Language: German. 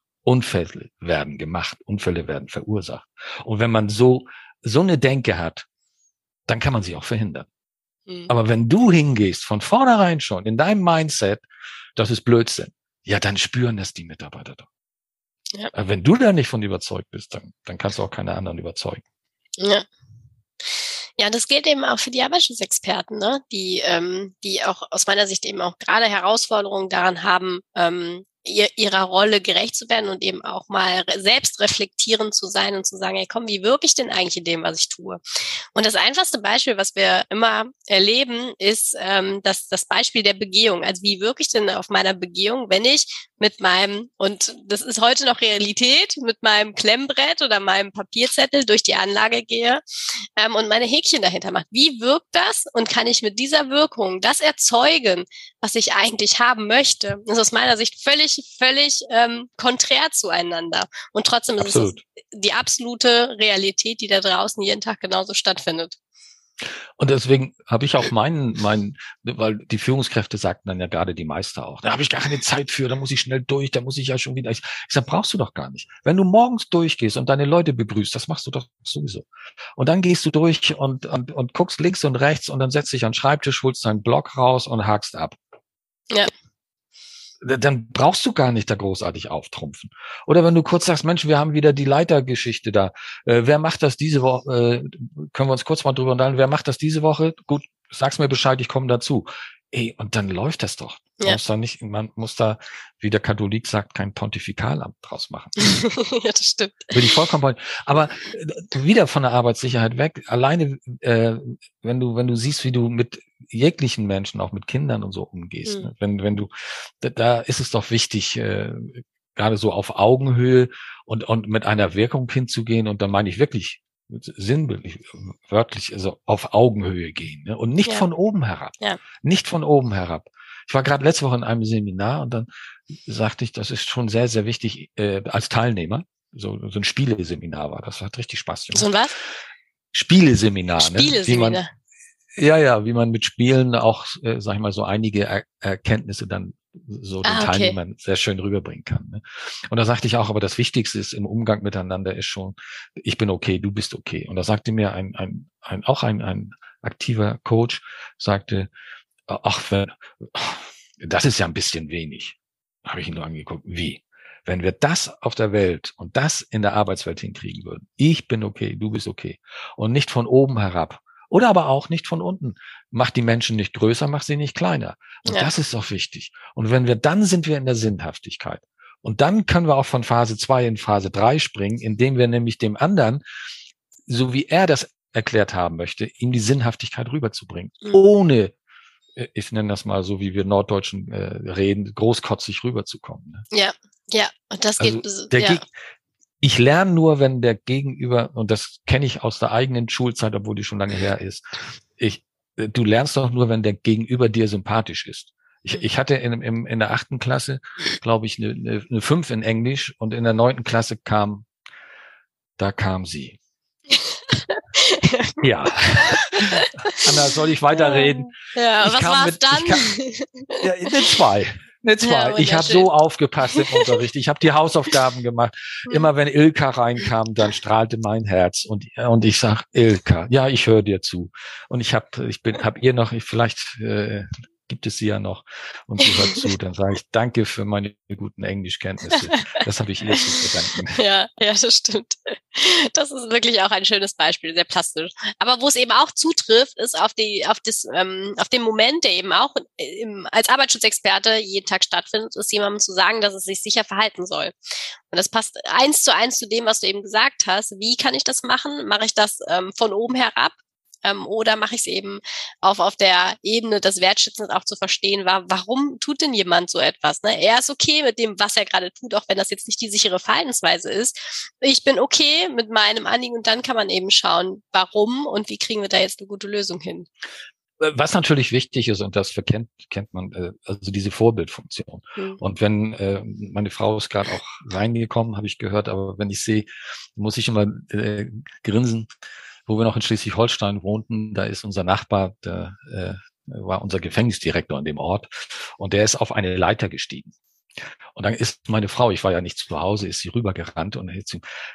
Unfälle werden gemacht, Unfälle werden verursacht. Und wenn man so, so eine Denke hat, dann kann man sie auch verhindern. Mhm. Aber wenn du hingehst, von vornherein schon, in deinem Mindset, das ist Blödsinn, ja, dann spüren das die Mitarbeiter doch. Ja. Wenn du da nicht von überzeugt bist, dann, dann kannst du auch keine anderen überzeugen. Ja. Ja, das gilt eben auch für die Arbeitsschutzexperten, ne? die, ähm, die auch aus meiner Sicht eben auch gerade Herausforderungen daran haben, ähm, ihrer Rolle gerecht zu werden und eben auch mal selbst reflektierend zu sein und zu sagen, hey komm, wie wirke ich denn eigentlich in dem, was ich tue? Und das einfachste Beispiel, was wir immer erleben, ist ähm, das, das Beispiel der Begehung. Also wie wirke ich denn auf meiner Begehung, wenn ich mit meinem, und das ist heute noch Realität, mit meinem Klemmbrett oder meinem Papierzettel durch die Anlage gehe ähm, und meine Häkchen dahinter mache. Wie wirkt das? Und kann ich mit dieser Wirkung das erzeugen, was ich eigentlich haben möchte? Das ist aus meiner Sicht völlig, völlig ähm, konträr zueinander. Und trotzdem Absolut. ist es die absolute Realität, die da draußen jeden Tag genauso stattfindet. Und deswegen habe ich auch meinen, meinen, weil die Führungskräfte sagten dann ja gerade die Meister auch, da habe ich gar keine Zeit für, da muss ich schnell durch, da muss ich ja schon wieder. Ich, ich sage, brauchst du doch gar nicht. Wenn du morgens durchgehst und deine Leute begrüßt, das machst du doch sowieso. Und dann gehst du durch und, und, und guckst links und rechts und dann setzt dich an den Schreibtisch, holst deinen Block raus und hakst ab. Ja dann brauchst du gar nicht da großartig auftrumpfen. Oder wenn du kurz sagst, Mensch, wir haben wieder die Leitergeschichte da. Äh, wer macht das diese Woche? Äh, können wir uns kurz mal drüber unterhalten. Wer macht das diese Woche? Gut, sag's mir Bescheid, ich komme dazu. Ey, und dann läuft das doch. Ja. Muss da nicht, man muss da, wie der Katholik sagt, kein Pontifikalamt draus machen. ja, das stimmt. Bin ich vollkommen. Aber äh, wieder von der Arbeitssicherheit weg. Alleine, äh, wenn du, wenn du siehst, wie du mit jeglichen Menschen, auch mit Kindern und so umgehst. Mhm. Ne? Wenn, wenn du, da, da ist es doch wichtig, äh, gerade so auf Augenhöhe und, und mit einer Wirkung hinzugehen. Und da meine ich wirklich sinnbildlich, wörtlich, also auf Augenhöhe gehen ne? und nicht ja. von oben herab. Ja. Nicht von oben herab. Ich war gerade letzte Woche in einem Seminar und dann sagte ich, das ist schon sehr, sehr wichtig äh, als Teilnehmer. So, so ein Spieleseminar war. Das hat richtig Spaß gemacht. So ein was? Spieleseminar. Spieleseminar. Ne? Ja, ja, wie man mit Spielen auch, äh, sag ich mal, so einige er Erkenntnisse dann so den ah, okay. Teilnehmern sehr schön rüberbringen kann. Ne? Und da sagte ich auch, aber das Wichtigste ist im Umgang miteinander ist schon, ich bin okay, du bist okay. Und da sagte mir ein, ein, ein auch ein, ein aktiver Coach, sagte, ach, wenn, das ist ja ein bisschen wenig. Habe ich ihn nur angeguckt, wie? Wenn wir das auf der Welt und das in der Arbeitswelt hinkriegen würden, ich bin okay, du bist okay, und nicht von oben herab, oder aber auch nicht von unten. Mach die Menschen nicht größer, mach sie nicht kleiner. Und ja. das ist doch wichtig. Und wenn wir, dann sind wir in der Sinnhaftigkeit. Und dann können wir auch von Phase zwei in Phase drei springen, indem wir nämlich dem anderen, so wie er das erklärt haben möchte, ihm die Sinnhaftigkeit rüberzubringen. Mhm. Ohne, äh, ich nenne das mal so, wie wir Norddeutschen äh, reden, großkotzig rüberzukommen. Ne? Ja, ja. Und das geht, also der, ja ich lerne nur, wenn der Gegenüber, und das kenne ich aus der eigenen Schulzeit, obwohl die schon lange her ist, ich, äh, du lernst doch nur, wenn der Gegenüber dir sympathisch ist. Ich, ich hatte in, in, in der achten Klasse, glaube ich, eine, eine, eine fünf in Englisch und in der neunten Klasse kam, da kam sie. ja. Anna, soll ich weiterreden? Ja, ich was war's dann? Kam, ja, eine zwei. Ne, zwei. Ja, ich habe so aufgepasst im Unterricht. Ich habe die Hausaufgaben gemacht. Immer wenn Ilka reinkam, dann strahlte mein Herz und und ich sag Ilka, ja, ich höre dir zu. Und ich habe ich bin hab ihr noch ich vielleicht äh, gibt es sie ja noch und sie hört zu, dann sage ich danke für meine guten Englischkenntnisse. Das habe ich ihr zu verdanken. Ja, ja, das stimmt. Das ist wirklich auch ein schönes Beispiel, sehr plastisch. Aber wo es eben auch zutrifft, ist auf die, auf das, ähm, auf den Moment, der eben auch im, als Arbeitsschutzexperte jeden Tag stattfindet, ist jemandem zu sagen, dass es sich sicher verhalten soll. Und das passt eins zu eins zu dem, was du eben gesagt hast. Wie kann ich das machen? Mache ich das ähm, von oben herab? Ähm, oder mache ich es eben auf, auf der Ebene des Wertschätzens auch zu verstehen, war, warum tut denn jemand so etwas? Ne? Er ist okay mit dem, was er gerade tut, auch wenn das jetzt nicht die sichere Verhaltensweise ist. Ich bin okay mit meinem Anliegen und dann kann man eben schauen, warum und wie kriegen wir da jetzt eine gute Lösung hin. Was natürlich wichtig ist, und das verkennt, kennt man, äh, also diese Vorbildfunktion. Mhm. Und wenn, äh, meine Frau ist gerade auch reingekommen, habe ich gehört, aber wenn ich sehe, muss ich immer äh, grinsen, wo wir noch in Schleswig-Holstein wohnten, da ist unser Nachbar, der äh, war unser Gefängnisdirektor an dem Ort und der ist auf eine Leiter gestiegen. Und dann ist meine Frau, ich war ja nicht zu Hause, ist sie rübergerannt und hat